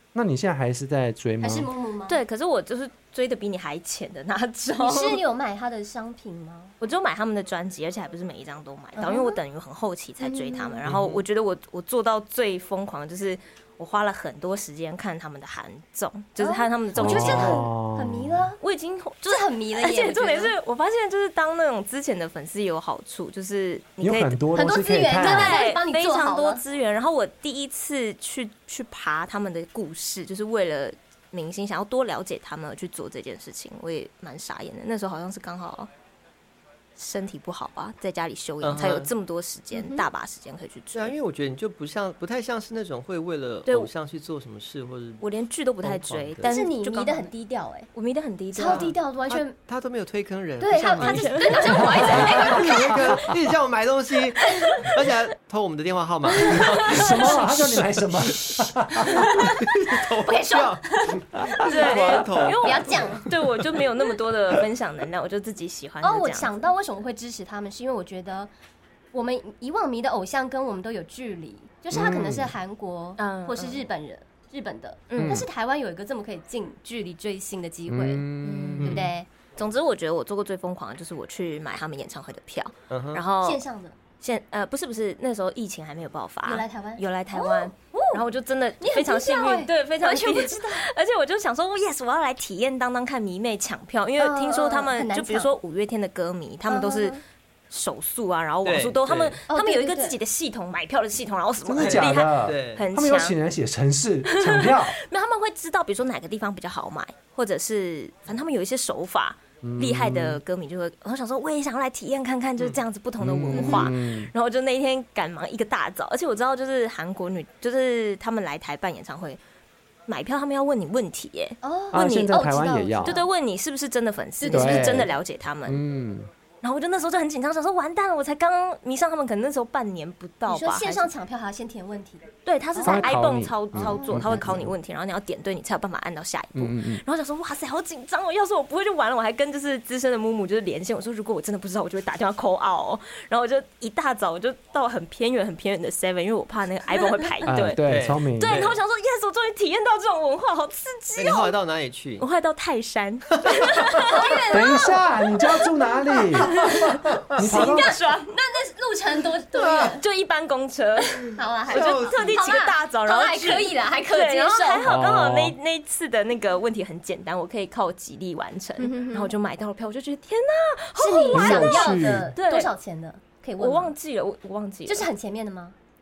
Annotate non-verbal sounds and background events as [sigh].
那你现在还是在追吗还？是木木吗？，对，可是我就是追的比你还浅的那种。你是有买他的商品吗？我就买他们的专辑，而且还不是每一张都买到，因为我等于很后期才追他们。然嗯后我觉得我我做到最疯狂的就是我花了很多时间看他们的韩综，就是看他们的综我艺觉得这节样目。哦很很迷了，我已经就就是很迷了耶。而且重点我觉是我发现，就是当那种之前的粉丝也有好处，就是你有可以很多很东多西可以资源对不看对。对帮你非做好常多了资源。然后我第一次去去爬他们的故事，就是为了明星想要多了解他们而去做这件事情，我也蛮傻眼的。那时候好像是刚好身体不好吧，在家里休养，嗯哼才有这么多时间嗯，哼大把时间可以去对啊，因追。为我觉得你就不像，不太像是那种会为了对偶像去做什么事，或者我连剧都不太疯追狂的，但得是你就迷刚得好很，低调哎，我迷得很低啊调，啊超低调，完全他他都没有推坑人，对，他像他你就是对，好像我一直推坑，一直叫我买东西，而且还偷我们的电话号码，什么啊？他叫你买什么？不以说光头对，因啊为不我要这样。对我就没有那么多的分享能量，我就自己喜欢就这哦，样子。我想到为什么会支持他们，是因为我觉得我们以往迷的偶像跟我们都有距离，就是他可能是嗯韩国，嗯或是嗯日本人，日本的，嗯但是台湾有一个这么可以近距离追星的机会， [laughs] 对嗯不对？总之，我觉得我做过最疯狂的就是我去买他们演唱会的票，嗯哼然后线上的现呃不是不是那时候疫情还没有爆发，有来台湾哦啊有来台湾，然后我就真的你很非常低幸调欸运，对，非常完全不低调知道， [laughs] 而且我就想说，yes，我要来体验当当看迷妹抢票，因嗯为听说他嗯嗯很们难就比如说五月天的歌迷，他们都是嗯嗯手速啊，然后网速对都，他们对他哦们对有一个对对自己的系统买票的系统，然后什么真很的厉假害，的？对，很他们有强。请人写城市抢票，那他们会知道，比如说哪个地方比较好买，或者是反正他们有一些手法，嗯厉害的歌迷就会，然后想说我也想要来体验看看，就是这样子不同的文化。嗯然后就那一天赶忙一个大早，而且我知道就是韩国女，就是他们来台办演唱会买票，他们要问你问题耶、哦，啊，问你现在哦台知道湾了也要，对对，问你是不是真的粉丝，你对是不是真的了解他们？嗯，然后我就那时候就很紧张，想说完蛋了，我才刚迷上他们，可能那时候半年不到你说吧。线还是上抢票还要先填问题，对，他是在他会考 iPhone 你操嗯操作，他会考你问题，然后你要点对，你才有办法按到下一步。嗯嗯嗯然后想说，哇塞，好紧张哦！要是我不会就完了，我还跟就是资深的木木就是连线，我说如果我真的不知道，我就会打电话 call out、哦。然后我就一大早我就到很偏远很偏远的 Seven，因为我怕那个 iPhone 会排 [laughs] 啊队。对，聪明，对，然后我想说，yes，我终于体验到这种文化，好刺激！哦那你后来到哪里哎去我？后来到泰 [laughs] 山，等一下，你家住哪里？ [laughs] 你跑到啊爽，那那路程 [laughs] 多多远？就一般 [laughs] 公车，好啊，还我就特地起个大早，好啦然好后啊啦还去可以啦，还可对，接然后受。还好，刚好那哦那一次的那个问题很简单，我可以靠极力完成嗯哼哼，然后我就买到了票，我就觉得天哪，好是好你玩想想哦！要去的对多少钱的？可以问我吗忘记了，我我忘记了，嗯就是很前面的吗？